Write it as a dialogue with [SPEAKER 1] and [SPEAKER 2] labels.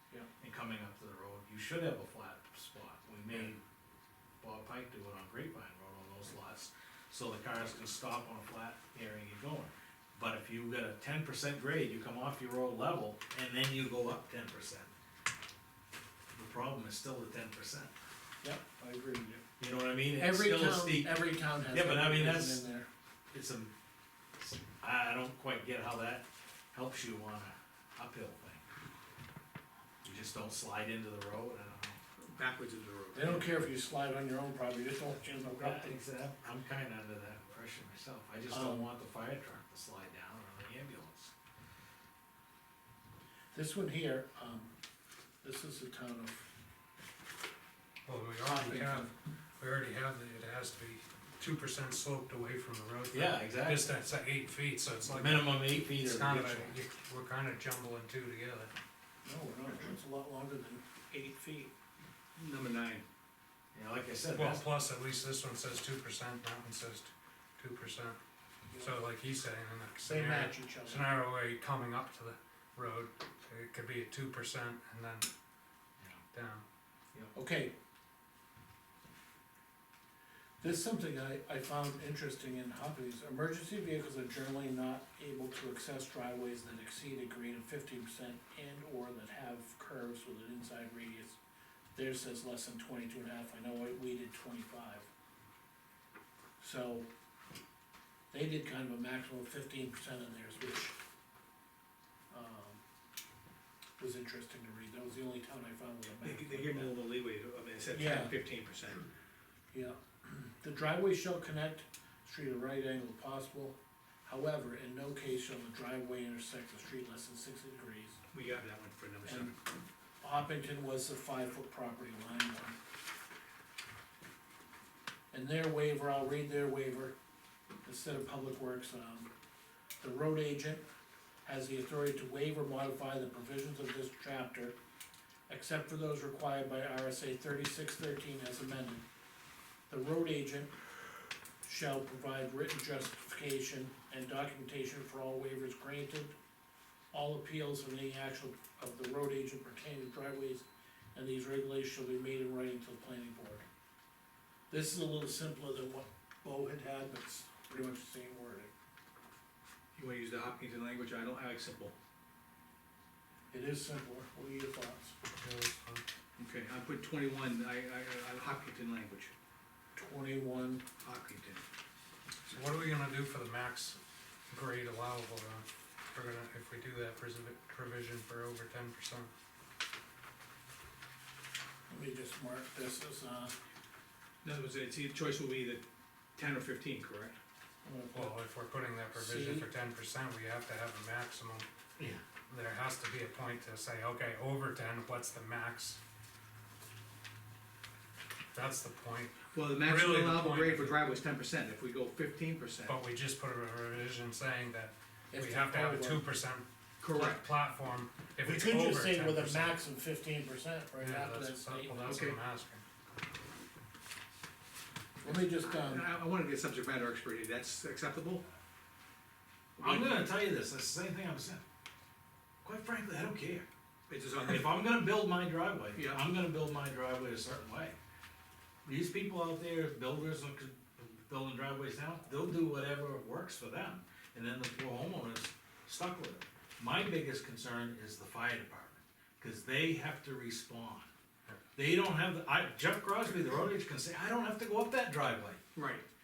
[SPEAKER 1] Yeah.
[SPEAKER 2] And coming up to the road, you should have a flat spot, we made Bob Pike do it on Grapevine Road on those lots, so the cars can stop on a flat area and get going. But if you got a ten percent grade, you come off your road level, and then you go up ten percent. The problem is still the ten percent,
[SPEAKER 1] Yep, I agree with you.
[SPEAKER 2] you know what I mean? It's
[SPEAKER 1] Every
[SPEAKER 2] still a
[SPEAKER 1] town,
[SPEAKER 2] steep-
[SPEAKER 1] every town has.
[SPEAKER 2] Yeah, but I mean,
[SPEAKER 1] that
[SPEAKER 2] that's-
[SPEAKER 1] in there.
[SPEAKER 2] it's a, it's- I I don't quite get how that helps you on a uphill thing. You just don't slide into the road, I
[SPEAKER 3] backwards into the road.
[SPEAKER 1] They don't care if you slide on your own property, just don't jam
[SPEAKER 2] don't
[SPEAKER 1] up.
[SPEAKER 2] know. I- I'm kinda under that impression myself, I just don't
[SPEAKER 1] Um,
[SPEAKER 2] want the fire truck to slide down or the ambulance.
[SPEAKER 1] This one here, um, this is the town of,
[SPEAKER 4] Well, we already have, we already have, the- it has to be two percent sloped away from the road.
[SPEAKER 2] Yeah, exactly.
[SPEAKER 4] Just that's like eight feet, so it's like,
[SPEAKER 2] Minimum eight feet
[SPEAKER 4] it's
[SPEAKER 2] or.
[SPEAKER 4] kind of,
[SPEAKER 2] additional.
[SPEAKER 4] a- you- we're kind of jumbling two together.
[SPEAKER 1] no, we're not, it's a lot longer than eight feet.
[SPEAKER 3] Number nine,
[SPEAKER 2] You know, like I said,
[SPEAKER 4] Well,
[SPEAKER 2] that's,
[SPEAKER 4] plus at least this one says two percent, that one says two percent. So like he's saying, in the
[SPEAKER 1] They
[SPEAKER 4] scenario,
[SPEAKER 1] match each other.
[SPEAKER 4] scenario where you're coming up to the road, it could be at two percent and then
[SPEAKER 2] you know,
[SPEAKER 4] down.
[SPEAKER 1] Okay. There's something I, I found interesting in Hopkins, emergency vehicles are generally not able to access driveways that exceed a grade of fifteen percent and or that have curves with an inside radius. Theirs says less than twenty-two and a half, I know I- we did twenty-five. So, they did kind of a maximum of fifteen percent in theirs, which, um, was interesting to read, that was the only town I found with a
[SPEAKER 3] they,
[SPEAKER 1] maximum.
[SPEAKER 3] they give them a little leeway, to- I mean, it said
[SPEAKER 1] Yeah.
[SPEAKER 3] ten, fifteen percent.
[SPEAKER 1] Yeah, the driveway shall connect street at a right angle if possible, however, in no case shall the driveway intersect the street less than sixty degrees.
[SPEAKER 3] We got that one for number
[SPEAKER 1] And
[SPEAKER 3] seven.
[SPEAKER 1] Hoppington was the five foot property line one. And their waiver, I'll read their waiver, instead of public works, um, the road agent has the authority to waive or modify the provisions of this chapter, except for those required by RSA thirty-six thirteen as amended. The road agent shall provide written justification and documentation for all waivers granted, all appeals and any action of the road agent pertaining to driveways, and these regulations shall be made in writing to the planning board. This is a little simpler than what Bo had had, but it's pretty much the same wording.
[SPEAKER 3] You wanna use the Hopkinton language, I don't, I like simple.
[SPEAKER 1] It is simpler, what are your thoughts?
[SPEAKER 3] Okay, I put twenty-one, I, I, I, Hopkinton language,
[SPEAKER 1] Twenty-one,
[SPEAKER 3] Hopkinton.
[SPEAKER 4] So what are we gonna do for the max grade allowable then? We're gonna, if we do that provis- provision for over ten percent,
[SPEAKER 1] let me just mark this as, uh,
[SPEAKER 3] In other words, it's, your choice will be the ten or fifteen, correct?
[SPEAKER 1] I'm gonna
[SPEAKER 4] well,
[SPEAKER 1] put
[SPEAKER 4] if we're putting that provision
[SPEAKER 1] See?
[SPEAKER 4] for ten percent, we have to have a maximum.
[SPEAKER 2] Yeah.
[SPEAKER 4] There has to be a point to say, okay, over ten, what's the max? That's the point,
[SPEAKER 3] Well, the
[SPEAKER 4] Really,
[SPEAKER 3] maximum
[SPEAKER 4] the
[SPEAKER 3] allowable
[SPEAKER 4] point Oh,
[SPEAKER 3] grade for
[SPEAKER 4] is-
[SPEAKER 3] driveway is ten percent, if we go fifteen percent.
[SPEAKER 4] but we just put a revision saying that
[SPEAKER 1] if
[SPEAKER 4] we have to have a
[SPEAKER 1] over-
[SPEAKER 4] two percent
[SPEAKER 3] Correct,
[SPEAKER 4] platform if
[SPEAKER 1] We
[SPEAKER 4] it's
[SPEAKER 1] could
[SPEAKER 4] over
[SPEAKER 1] just say
[SPEAKER 4] ten
[SPEAKER 1] with a
[SPEAKER 4] percent.
[SPEAKER 1] max of fifteen percent right
[SPEAKER 4] Yeah,
[SPEAKER 1] after that
[SPEAKER 4] that's, well,
[SPEAKER 1] statement.
[SPEAKER 4] that's what
[SPEAKER 3] Okay.
[SPEAKER 4] I'm asking.
[SPEAKER 1] Let me just, um,
[SPEAKER 3] And I, I wanna get subject matter expert here, that's acceptable?
[SPEAKER 2] I'm gonna tell you this, that's the same thing I'm saying. Quite frankly, I don't care.
[SPEAKER 3] It's just on,
[SPEAKER 2] If I'm gonna build my driveway,
[SPEAKER 3] Yeah.
[SPEAKER 2] I'm gonna build my driveway a certain way. These people out there, builders, and con- building driveways now, they'll do whatever works for them, and then the poor homeowner's stuck with it. My biggest concern is the fire department, cause they have to respond. They don't have, the I, Jeff Crosby, the road agent can say, I don't have to go up that driveway.
[SPEAKER 3] right,